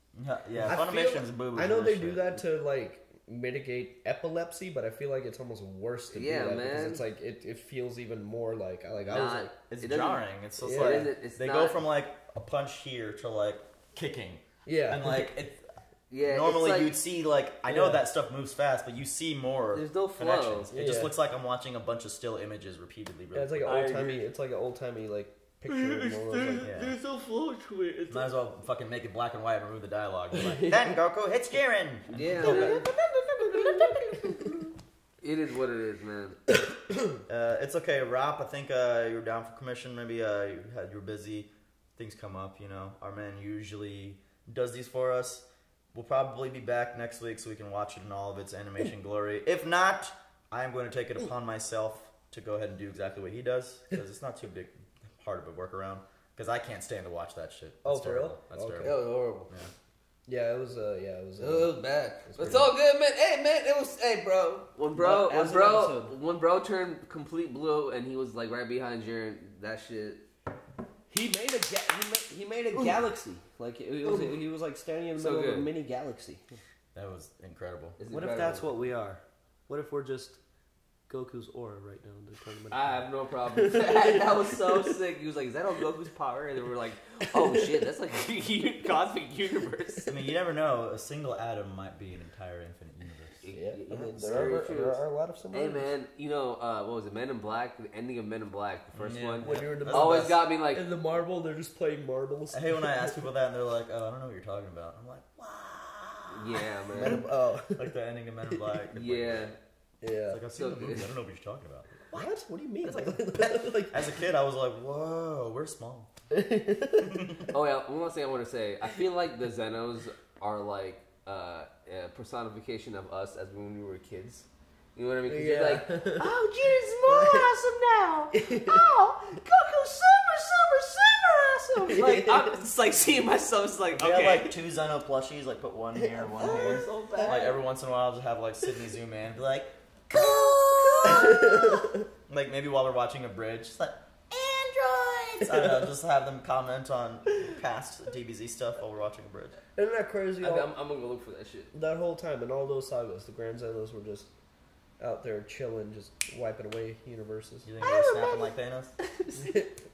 yeah, yeah. I Funimation's boo boo. I know they do that to like mitigate epilepsy, but I feel like it's almost worse to Yeah, do that because man. it's like it, it feels even more like like I was like It's it jarring. It's just Yeah. like It isn't- it's they not- go from like a punch here to like kicking, yeah and like it. Yeah, normally like, you'd see like I know Yeah. that stuff moves fast, but you see more. There's no flow. connections. It just looks like I'm watching a bunch of still images repeatedly. Really yeah it's like an old timey it's like an old timey like picture. more of, like, Yeah. no flow to it. It's Might as well fucking make it black and white and remove the dialogue. Be like, then Goku hits Jiren. yeah, Go man. back. it is what it is, man. Uh, it's okay, Rop. I think uh, you were down for commission. Maybe uh, you had you were busy. Things come up, you know. Our man usually does these for us. We'll probably be back next week so we can watch it in all of its animation glory. If not, I am going to take it upon myself to go ahead and do exactly what he does because it's not too big, hard of a workaround because I can't stand to watch that shit. Oh, That's for real? That's Okay. That terrible. was horrible. Yeah. Yeah, it was. Uh, yeah, it was. It Uh, was bad. It's But it's pretty all good, man. Hey, man, it was. Hey, bro. When bro, But when bro, episode- when bro turned complete blue and he was like right behind Jiren, that shit. he made a ga- he made, he made a galaxy. Like it was, he was like standing in the So middle of good. a mini galaxy. That was incredible. It's What if incredible. that's what we are? What if we're just Goku's aura right now in the tournament? I have no problem. with that. that was so sick. He was like, "Is that all Goku's power?" And they were like, "Oh shit, that's like cosmic universe." I mean, you never know. A single atom might be an entire infinite universe. yeah, I mean, there, are, there are a lot of Hey similarities. man, you know uh, what was it? Men in Black. The ending of Men in Black, the first Yeah. one, When you're in the always best. got me like, in the marble, they're just playing marbles. I hate when I ask people that and they're like, "Oh, I don't know what you're talking about." I'm like, "Wow." yeah, Men man, in- oh, Like the ending of Men in Black. It's like- yeah. It's yeah. like I've seen So the movie. I don't know what you're talking about. What? What do you mean? Like, like, As a kid, I was like, "Whoa, we're small." Oh yeah, one more thing I want to say. I feel like the Zenos are like uh, a personification of us as when we were kids. You know what I mean? 'Cause you're like, oh, Jiren's more awesome now. Oh, Goku's super, super, super awesome. Like I'm just like seeing myself. It's like We okay. had like two Zeno plushies, like put one here, one here. so bad. Like every once in a while, I'll just have like Sydney zoom in, and be like, like maybe while we're watching Abridged, just like androids. I don't know, just have them comment on past DBZ stuff while we're watching Abridged. Isn't that crazy? I, All- am I'm gonna go look for that shit. that whole time and all those sagas, the Grand Zenos were just out there chilling, just wiping away universes. You think they were snapping like Thanos?